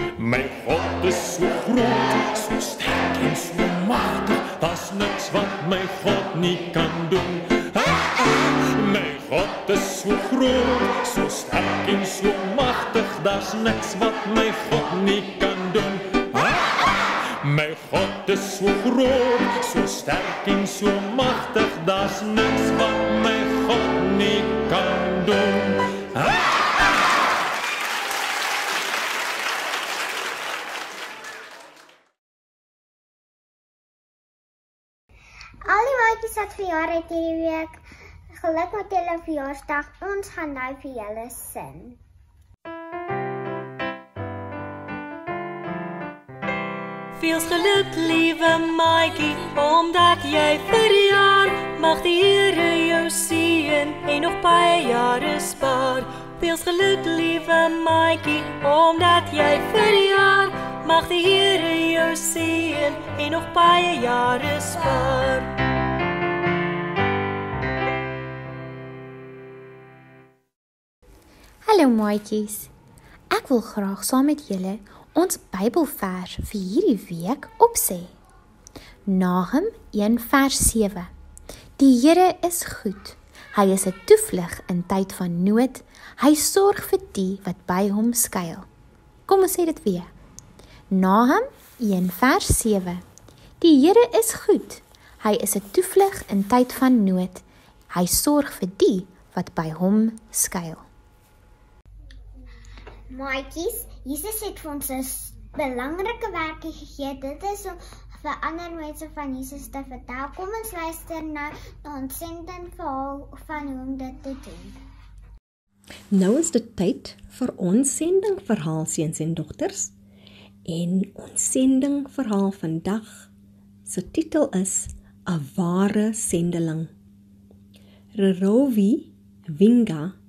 My God is so groot, so sterk en so magtig. Daar's niks wat my God nie kan Daar's niks wat my God nie kan doen. My God is so groot, so sterk en so magtig. Daar's niks wat my God nie kan doen. Al die maatjies wat verjaar het hierdie week, geluk met julle verjaarsdag. Ons gaan nou vir julle sing. Veel geluk, liewe maatjie, omdat jy verjaar. Mag die Here jou seën en nog baie jare spaar. Veel geluk, liewe maatjie, omdat jy verjaar. Mag die Here jou seën en nog baie jare spaar. Hallo maatjies. Ek wil graag saam met julle ons Bybelvers vir hierdie week opsê. Nahum 1 vers 7. Die Here is goed. Hy is 'n toevlug in tyd van nood. Hy sorg vir die wat by hom skuil. Kom ons sê dit weer. Nahum 1 vers 7. Die Here is goed. Hy is 'n toevlug in tyd van nood. Hy sorg vir die wat by hom skuil. Maatjies, Jesus het vir ons 'n belangrike werkie gegee. Dit is om vir ander mense van Jesus te vertel. Kom ons luister nou na ons sendingverhaal van hoe om dit te doen. Nou is dit tyd vir ons sendingverhaal seuns en dogters. En ons sendingverhaal vandag se titel is 'n ware sendeling. Rerowi Winga